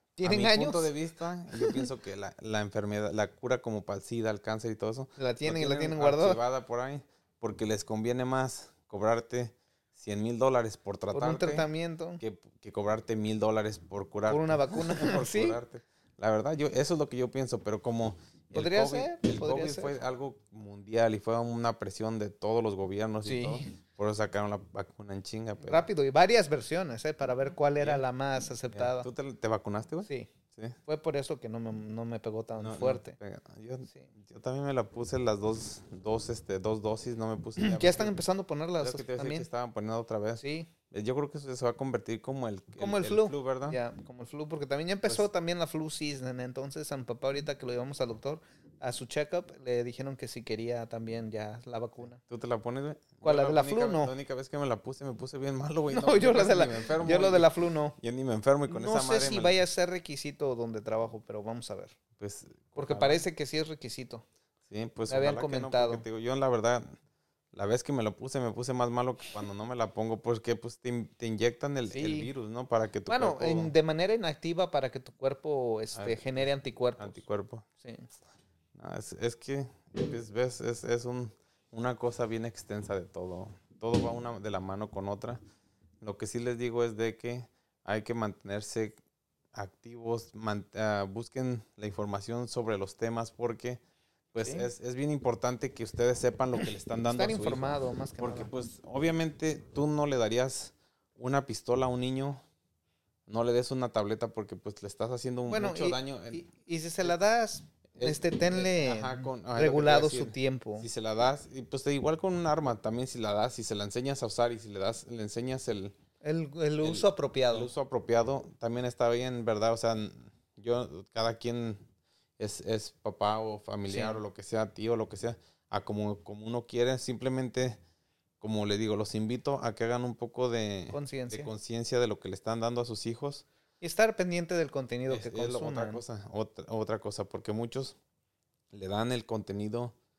¿Tienen a mi años? punto de vista, yo pienso que la, la enfermedad, la cura como para el SIDA, el cáncer y todo eso, La tienen y la tienen guardada. guardada por ahí, porque les conviene más cobrarte 100 mil dólares por Por un tratarte tratamiento, que, que cobrarte mil dólares por curar por una vacuna. por sí, curarte. La verdad, yo eso es lo que yo pienso, pero como el Podría COVID, ser, el podría COVID ser. fue algo mundial y fue una presión de todos los gobiernos Sí. y todo, por eso sacaron la vacuna en chinga. Pero, rápido. Y varias versiones, ¿eh? Para ver cuál era la más aceptada. ¿Tú te, te vacunaste, güey? Sí. Sí. Fue por eso que no me, no me pegó tan No, no, fuerte. pega- yo, Sí. yo también me la puse las dos, dos, este, dos dosis, no me puse. ya están porque- empezando a ponerlas creo que te iba a decir que también. estaban poniendo otra vez. Sí, Eh, Yo creo que eso se va a convertir como el, como el, flu. ¿verdad? Ya, como el flu, porque también ya empezó Pues- también la flu season. Entonces, a mi papá ahorita que lo llevamos al doctor, a su check-up, le dijeron que si quería también ya la vacuna. ¿Tú te la pones, güey? ¿Cuál, Yo la de la única flu? vez- No. La única vez que me la puse, me puse bien malo, güey. No, yo, la casi de la, ni me enfermo, yo lo güey. de la flu no. Yo ni me enfermo y con No esa sé madre si me la- vaya a ser requisito donde trabajo, pero vamos a ver. Pues, Porque ojalá. parece que sí es requisito. Sí, pues me habían ojalá que no, comentado. porque te digo, yo la verdad, la vez que me la puse, me puse más malo que cuando no me la pongo, porque pues te, in- te inyectan el, el Sí. virus, ¿no? Para que tu Bueno, cuerpo- en- de manera inactiva para que tu cuerpo este, Ah, genere anticuerpos. anticuerpo. Sí. No, es, es que, pues, ves, es, es un- una cosa bien extensa de todo. Todo va una de la mano con otra. Lo que sí les digo es de que hay que mantenerse activos, man- ah, busquen la información sobre los temas porque pues Sí. es, es bien importante que ustedes sepan lo que le están dando Estar a su hijo. informado, más que Porque nada. pues obviamente tú no le darías una pistola a un niño, no le des una tableta porque pues le estás haciendo Bueno, mucho y, daño. en- y- y si se la das, el- este, el- tenle Eh, ajá, con- ajá, es lo que te iba a regulado su decir. tiempo. Si se la das, y pues igual con un arma, también si la das, si se la enseñas a usar y si le das, le enseñas el, El, el uso el apropiado. el uso apropiado, también está bien, ¿verdad? O sea, n- yo, cada quien es, es papá o familiar Sí. o lo que sea, tío, lo que sea, a como, como uno quiere, simplemente, como le digo, los invito a que hagan un poco de Conciencia. de conciencia de lo que le están dando a sus hijos. y estar pendiente del contenido Es- que es lo- otra consuman. cosa, otra, otra cosa, porque muchos le dan el contenido